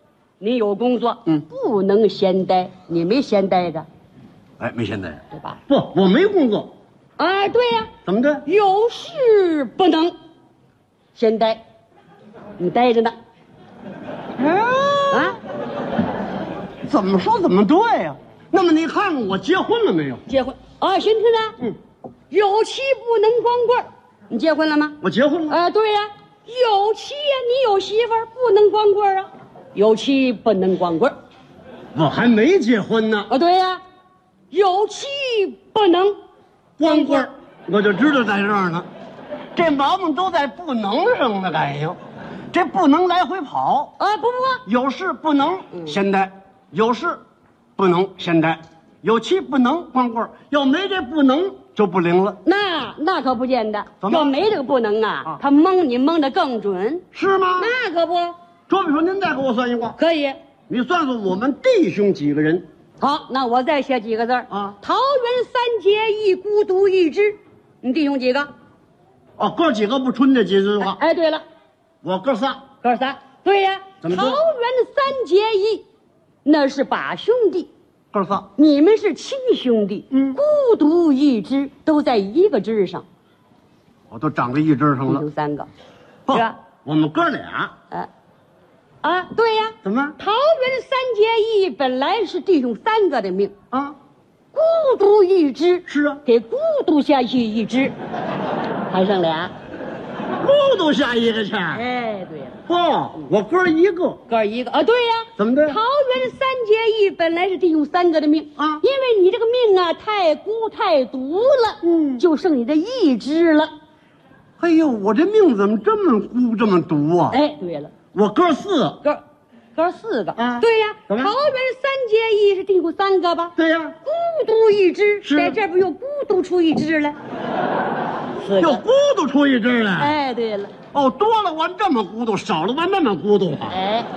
你有工作，嗯不能闲待。你没闲待着，哎，没现在。对吧？不，我没工作，啊，对呀、怎么的？有事不能闲待，你待着呢哎，啊。怎么说怎么对呀、那么你看看我结婚了没有？结婚啊，寻思呢，嗯，有妻不能光棍儿你结婚了吗？我结婚了。啊，对呀、有妻呀、你有媳妇儿不能光棍儿啊，有妻不能光棍儿我还没结婚呢，啊，对呀、有妻不能光棍儿，我就知道在这儿呢。这毛病都在不能上呢，感情，这不能来回跑，啊，不不不，有事不嗯能先待，有事不能先待，有妻不能光棍儿，要没这不能就不灵了，那那可不见得，怎么要没这个不能啊，啊他蒙你蒙的更准，是吗？那可不卓比说，您再给我算一卦，可以。你算算我们弟兄几个人？好，那我再写几个字儿啊桃园三结义，孤独一只。你弟兄几个？哦，哥几个不春这几句话，哎，对了。我哥仨。哥仨，对呀、怎么桃说园三结义，那是把兄弟，哥仨，你们是亲兄弟，嗯孤独一支，都在一个枝上，我哦都长在一枝上你了就。三个，不嗯是啊吧？我们哥俩啊啊，对呀、怎么桃园三结义本来是弟兄三个的命，啊？孤独一支，是啊，给孤独下去一支，还剩俩。咕嘟下一个去。哎，对呀、不，我哥一个，哥一个啊，对呀、怎么的桃园三结义本来是弟兄三个的命啊因为你这个命啊太孤太独了，嗯就剩你这一只了。哎呦，我这命怎么这么孤这么毒啊？哎，对了，我哥四，哥，哥四个。啊对呀、桃怎么园三结义是定过三个吧？对呀，孤独一只，是在这儿不又孤独出一只来？四又咕嘟出一只来。哎，对了，哦，多了我这么咕嘟，少了我那么咕嘟啊。哎，